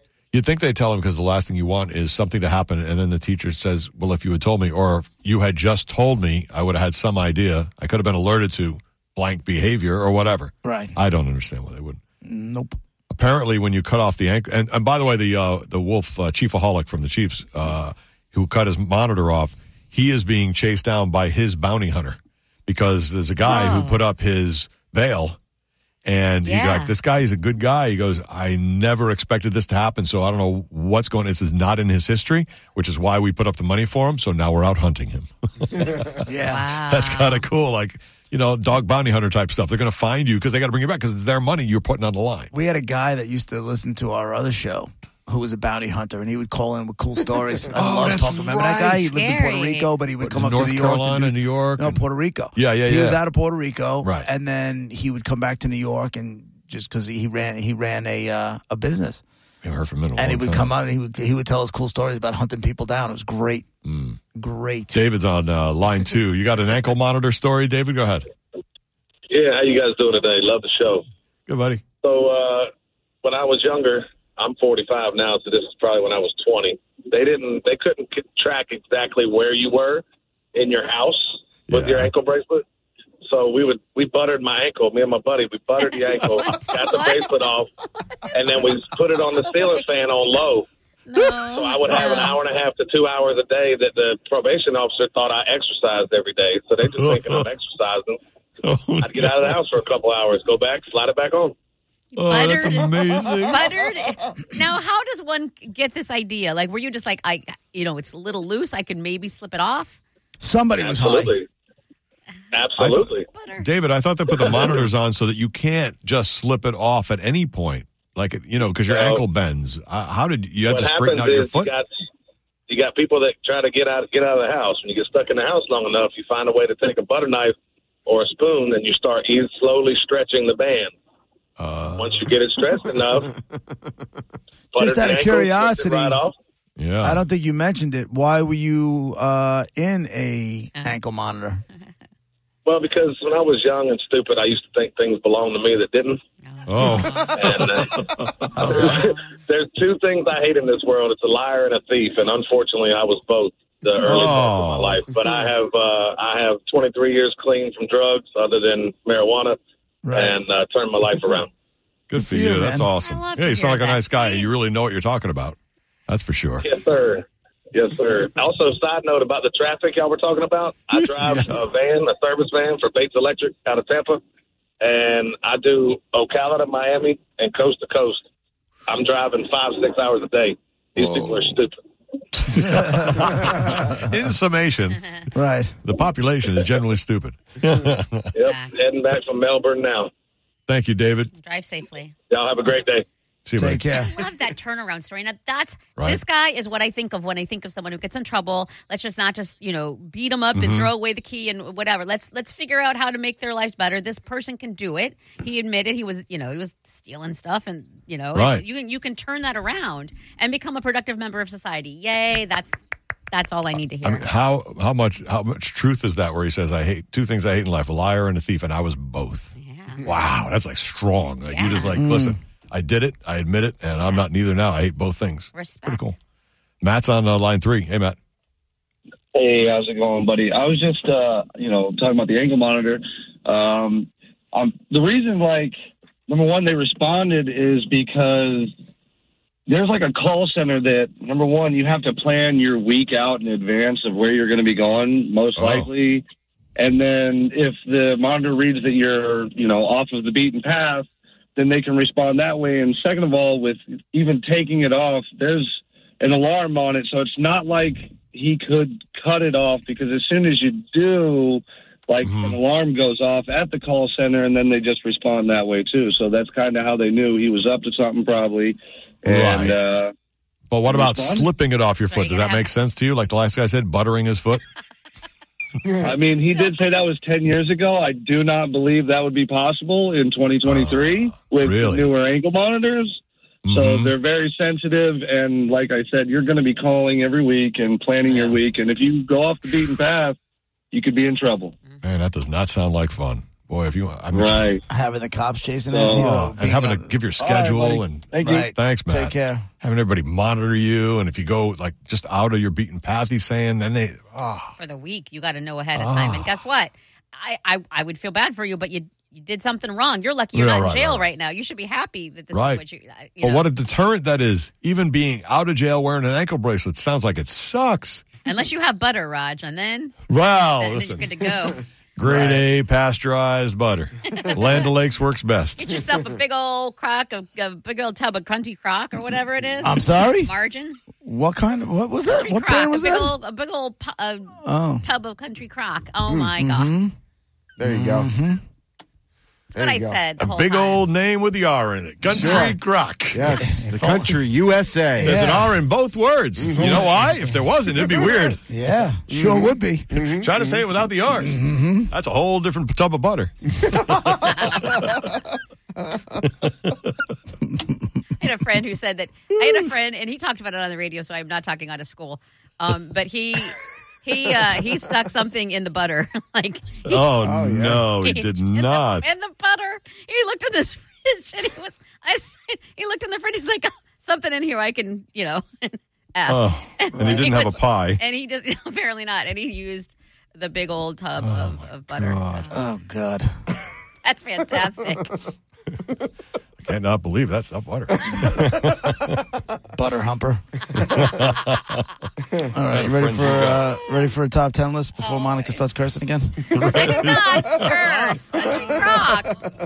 You'd think they tell him because the last thing you want is something to happen, and then the teacher says, "Well, if you had told me, or if you had just told me, I would have had some idea. I could have been alerted to blank behavior or whatever." Right. I don't understand why they wouldn't. Nope. Apparently, when you cut off the ankle, and, and by the way, the uh, the wolf uh, chiefaholic from the Chiefs uh, who cut his monitor off, he is being chased down by his bounty hunter because there's a guy who put up his bail. And he Oh. Yeah. got this guy is a good guy. He goes, I never expected this to happen, so I don't know what's going. This is not in his history, which is why we put up the money for him. So now we're out hunting him. uh, Yeah. wow. That's kind of cool, like you know, dog bounty hunter type stuff. They're going to find you because they got to bring you back because it's their money you're putting on the line. We had a guy that used to listen to our other show who was a bounty hunter, and he would call in with cool stories. I Oh, love talking. Remember that guy? He lived in Puerto Scary. Rico, but he would But come up North to New York. to Carolina, do- New York, No, and- Puerto Rico. Yeah, yeah, He was yeah. out of Puerto Rico, Right. And then he would come back to New York and just because he, he ran he ran a uh, a business, We haven't heard from him in a and he long would time. come out and he would he would tell us cool stories about hunting people down. It was great, great. David's on uh, line two. You got an ankle monitor story, David? Go ahead. Yeah, how you guys doing today? Love the show. Good buddy. So uh, when I was younger, I'm 45 now, so this is probably when I was 20. They didn't, they couldn't c- track exactly where you were in your house with Yeah. your ankle bracelet. So we would we buttered my ankle. Me and my buddy, we buttered the ankle, What? got the What? bracelet off, and then we put it on the ceiling fan on low. No. So I would have an hour and a half to two hours a day that the probation officer thought I exercised every day. So they just thinking I'm exercising. Oh, I'd get out of the house for a couple hours, go back, slide it back on. "Oh, that's Buttered- amazing. Buttered. Now, how does one get this idea? Like, were you just like, I, you know, it's a little loose. I could maybe slip it off. Somebody was high. Absolutely. Absolutely. Butter. David, I thought they put the monitors on so that you can't just slip it off at any point, like it, you know, because your No. ankle bends. Uh, how did you had what to straighten happens out your is you foot? got, you got people that try to get out get out of the house. When you get stuck in the house long enough, you find a way to take a butter knife or a spoon and you start eas- slowly stretching the band. Uh. Once you get it stretched enough, butter Just out of the ankle, stretch it curiosity, right off. yeah, I don't think you mentioned it. Why were you uh, in a ankle monitor? Well, because when I was young and stupid, I used to think things belonged to me that didn't. Oh, And uh, there's two things I hate in this world: it's a liar and a thief. And unfortunately, I was both the early parts of Oh. my life. But I have uh, I have 23 years clean from drugs, other than marijuana, Right. and uh, turned my life around. good for Good for you. you, That's man. awesome. I love Yeah, to you sound hear like a that. nice guy. See? You really know what you're talking about. That's for sure. Yes, sir. Yes, sir. Also, side note about the traffic y'all were talking about. I drive a van, a service van for Bates Electric out of Tampa, and I do Ocala to Miami and coast to coast. I'm driving five, six hours a day. These people are stupid. In summation, Right. the population is generally stupid. Yep, heading back from Melbourne now. Thank you, David. Drive safely. Y'all have a great day. See you, buddy. Take care. Love that turnaround story. Now that's Right. this guy is what I think of when I think of someone who gets in trouble. Let's just not just you know beat them up Mm-hmm. and throw away the key and whatever. Let's let's figure out how to make their lives better. This person can do it. He admitted he was you know he was stealing stuff and you know Right. you can you can turn that around and become a productive member of society. Yay! That's that's all I need to hear. I mean, how how much how much truth is that? Where he says, "I hate two things I hate in life: a liar and a thief," and I was both. yeah. Wow, that's like strong. Like you just like listen. I did it. I admit it, and I'm not neither now. I hate both things. Pretty Respect. cool. Matt's on uh, line three. Hey, Matt. Hey, how's it going, buddy? I was just, uh, you know, talking about the ankle monitor. Um, um, the reason, like, number one, they responded is because there's like a call center that, number one, you have to plan your week out in advance of where you're going to be going, most Oh. likely. And then if the monitor reads that you're, you know, off of the beaten path, then they can respond that way. And second of all, with even taking it off, there's an alarm on it, so it's not like he could cut it off because as soon as you do, like an alarm goes off at the call center, and then they just respond that way too. So that's kind of how they knew he was up to something probably. And Right. uh, But what about Respond? slipping it off your So foot? you Does that have- make sense to you? Like the last guy said, buttering his foot. I mean, he did say that was ten years ago. I do not believe that would be possible in 2023 with really? newer ankle monitors. So Mhm. they're very sensitive, and like I said, you're going to be calling every week and planning your week. And if you go off the beaten path, you could be in trouble. Man, that does not sound like fun. Boy, if you, I mean, Right. Having the cops chasing Oh, after you. and being having on- to give your All right, schedule buddy. and Thank you. Right. Thanks, Matt. Take care. having everybody monitor you, and if you go like just out of your beaten path, he's saying, then they, ah, For the week, you got to know ahead of time. And guess what? I, I I would feel bad for you, but you you did something wrong. You're lucky you're Yeah, not right, in jail right, right, now. You should be happy that this Right. is what you. I- you but know, what a deterrent that is. Even being out of jail wearing an ankle bracelet sounds like it sucks. unless you have butter, Raj, and then, Wow, then you're Oh, listen, good to go. grade A pasteurized butter. Land O'Lakes works best. Get yourself a big old crock, of, a big old tub of crunchy crock or whatever it is. I'm sorry. Margin. What kind of what was that? Country What crock, brand was a big that? Old, a big old pu- uh, Oh, tub of country crock. Oh my god! There you go. Mm-hmm. That's what I said. The A whole big time. old name with the R in it. Country Sure. Crock. Yes, the country USA. There's an Yeah. R in both words. You know why? If there wasn't, it'd be weird. yeah, Mm-hmm. sure would be. Try to say it without the R's. That's a whole different tub of butter. I had a friend who said that I had a friend, and he talked about it on the radio, so I'm not talking out of school. Um, but he he uh, he stuck something in the butter, like he Oh, no, he did in the- not. in the butter. He looked in this fridge, and he was I. said- He looked in the fridge. He's like "Oh, something in here. I can you know. F." Oh, and he didn't have a was- pie. and he just apparently not. And he used the big old tub of, of butter. Oh God. That's fantastic. I cannot believe that's not butter. Butter humper. All What a right, ready frenzy for you got. uh, ready for a top ten list before Monica starts cursing again. Nuts first, country crock.